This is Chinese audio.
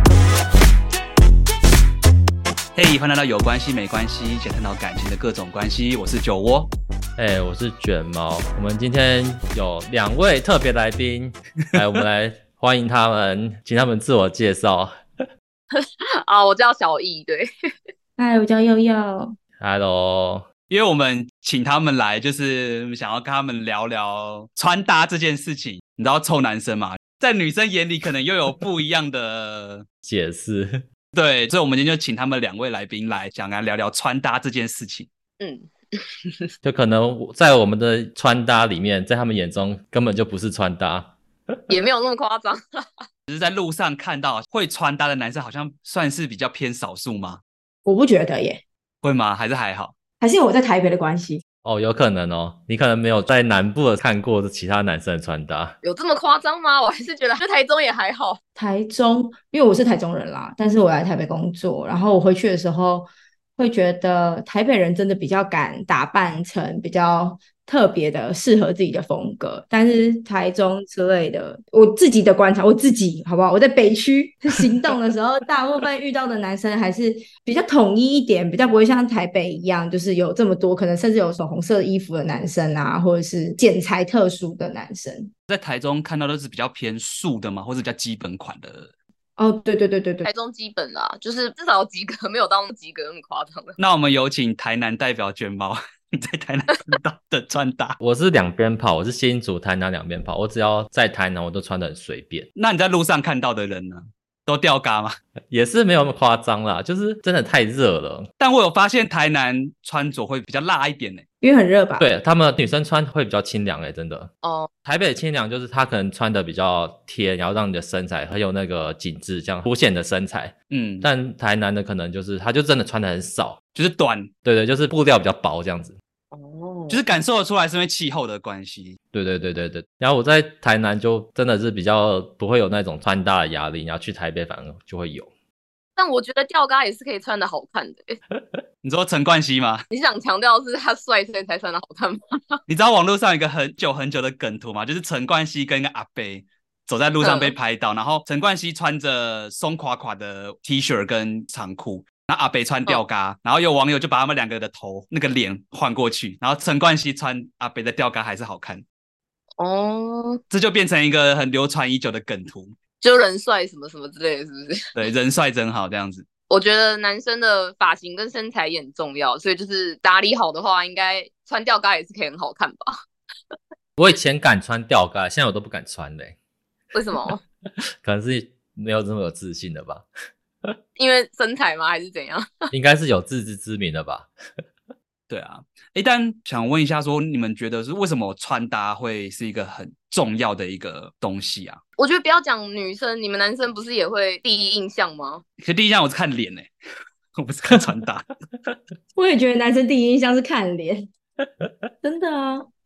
嘿、欢迎来到有关系没关系，一起探讨感情的各种关系。我是酒窝，哎、我是卷毛。我们今天有两位特别来宾，来，我们来欢迎他们，请他们自我介绍。啊，我叫小易，对，嗨，哎我叫佑佑。 Hello，因为我们请他们来，就是想要跟他们聊聊穿搭这件事情。你知道臭男生嘛，在女生眼里可能又有不一样的 解释。对，所以我们今天就请他们两位来宾来，想来聊聊穿搭这件事情。嗯，就可能在我们的穿搭里面，在他们眼中根本就不是穿搭。也没有那么夸张。只是在路上看到会穿搭的男生，好像算是比较偏少数吗？我不觉得耶，会吗？还是还好？还是我在台北的关系。哦，有可能哦，你可能没有在南部的看过其他男生的穿搭。有这么夸张吗？我还是觉得，就 台中也还好。台中，因为我是台中人啦，但是我来台北工作，然后我回去的时候会觉得台北人真的比较敢打扮成比较特别的、适合自己的风格，但是台中之类的，我自己的观察，我自己好不好？我在北区行动的时候，大部分遇到的男生还是比较统一一点，比较不会像台北一样，就是有这么多，可能甚至有粉红色衣服的男生啊，或者是剪裁特殊的男生。在台中看到都是比较偏素的嘛，或者比较基本款的。哦，对对对对对台，中基本啦，就是至少有及格，没有到那么及格那么夸张的。那我们有请台南代表卷毛， 你在台南看到的穿搭。我是两边跑，我是新竹、台南两边跑。我只要在台南，我都穿的很随便。那你在路上看到的人呢，都吊嘎吗？也是没有那么夸张啦，就是真的太热了。但我有发现台南穿着会比较辣一点欸呢、因为很热吧？对，他们女生穿会比较清凉诶、欸真的。哦，台北清凉就是她可能穿的比较贴，然后让你的身材很有那个紧致，这样凸显你的身材。嗯，但但台南的可能就是她就真的穿的很少，就是短，对对，就是布料比较薄这样子。哦，就是感受得出来是因为气候的关系。对对对对对。然后我在台南就真的是比较不会有那种穿搭的压力，然后去台北反而就会有。但我觉得吊嘎也是可以穿的好看的、欸你说陈冠希吗？你想强调是他帅所以才穿的好看吗？你知道网络上有一个很久很久的梗图吗？就是陈冠希跟一个阿贝走在路上被嗯拍到，然后陈冠希穿着松垮垮的 T 恤跟长裤。然后阿北穿吊嘎，然后有网友就把他们两个的头那个脸换过去，然后陈冠希穿阿北的吊嘎还是好看，哦，这就变成一个很流传已久的梗图。就人帅什么什么之类的，是 不是？对，人帅真好这样子。我觉得男生的发型跟身材也很重要，所以就是打理好的话，应该穿吊嘎也是可以很好看吧？ 我以前敢穿吊嘎，现在我都不敢穿嘞、为什么？ 可能是没有这么有自信的吧，因为身材吗？还是怎样？应该是有自知之明的吧。对啊，诶，但想问一下说你们觉得是为什么穿搭会是一个很重要的一个东西啊？我觉得不要讲女生，你们男生不是也会第一印象吗？其实第一项我是看脸呢、欸 我不是看穿搭，我也觉得男生第一印象是看脸， 真的啊。